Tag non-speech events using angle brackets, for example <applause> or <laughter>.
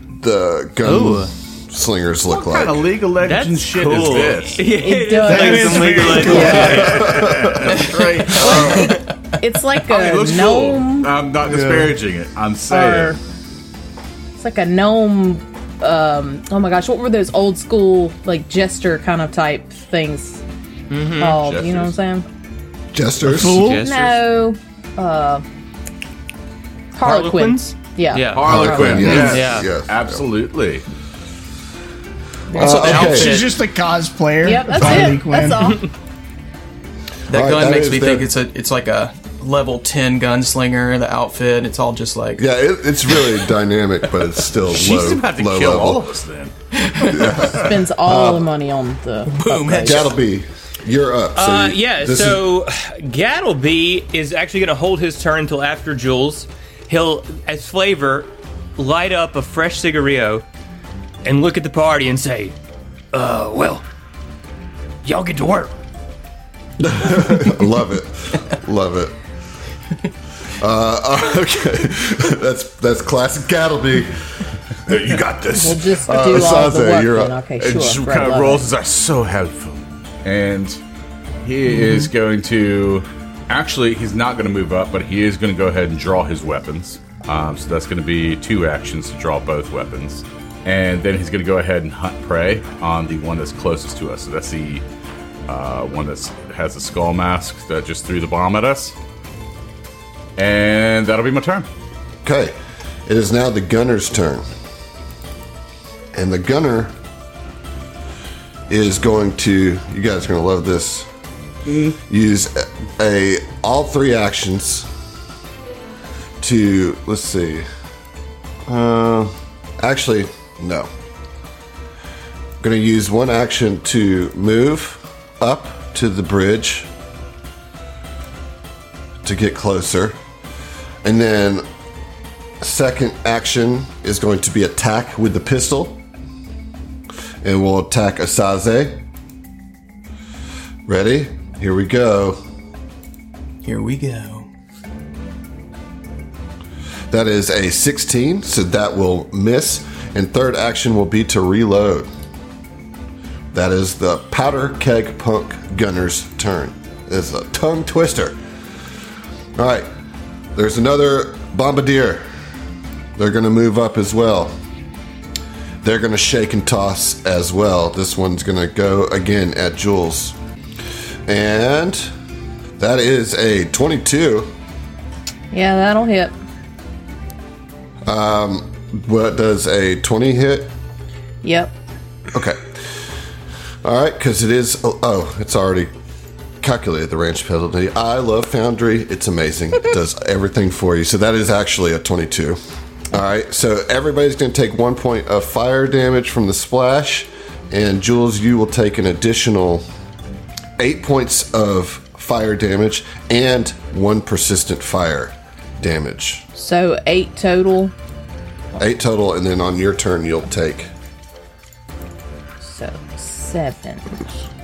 the gun slingers look What like. kind of League of Legends That's shit cool. <laughs> is this? Yeah, It Like does. some League of Legends. Right. Oh, It's like it a looks gnome. cool. I'm not disparaging it. I'm Or saying. It's like a gnome. Um, oh my gosh, what were those old school like jester kind of type things called? You know what I'm saying? Jesters. fool. Jesters. No, uh, harlequins. Harlequins? Yeah. Yeah. Harlequin. Harlequin, Yes. Yeah. Yeah. Absolutely. Uh, okay. outfit. She's just a cosplayer. Yep, that's Harley it. Quinn. That's all. That Right, gun that makes is me the- think it's a it's like a level ten gunslinger. The outfit, it's all just like Yeah, it, it's <laughs> really dynamic, but it's still She's low, about to low kill level. all of us then. <laughs> Spends all the money on the boom. upgrades. headshot. Gattleby, you're up. So Uh, you- yeah, this so Gattleby is actually going to hold his turn until after Jules. He'll, as flavor, light up a fresh cigarillo and look at the party and say, uh, well, y'all get to work. is, love it, love it. Uh, <laughs> okay, that's that's classic Gattleby. You got this. We'll just Uh, do all the Sansa, work. you're Then. up. Okay, and sure. she Right, kind of love rolls it. is like so helpful and he is Mm-hmm. going to actually he's not going to move up but he is going to go ahead and draw his weapons um, so that's going to be two actions to draw both weapons and then he's going to go ahead and hunt prey on the one that's closest to us so that's the uh, one that has a skull mask that just threw the bomb at us and that'll be my turn Okay, it is now the gunner's turn. And the gunner is going to, you guys are going to love this, use a, a- all three actions to, let's see. Uh, actually, no. I'm going to use one action to move up to the bridge to get closer. And then second action is going to be attack with the pistol. And we'll attack Asaze. Ready? Here we go. Here we go. That is a 16, so that will miss. And third action will be to reload. That is the Powder Keg Punk Gunner's turn. It's a tongue twister. All right, there's another Bombardier. They're going to move up as well. They're going to shake and toss as well. This one's going to go again at Jules. And that is a 22. Yeah, that'll hit. What does a 20 hit? Yep. Okay. All right, because it is. Oh, oh, it's already calculated the range penalty. I love Foundry. It's amazing. It does everything for you. So that is actually a 22. All right, so everybody's going to take one point of fire damage from the splash, and Jules, you will take an additional eight points of fire damage and one persistent fire damage. So eight total. Eight total, and then on your turn, you'll take. So seven.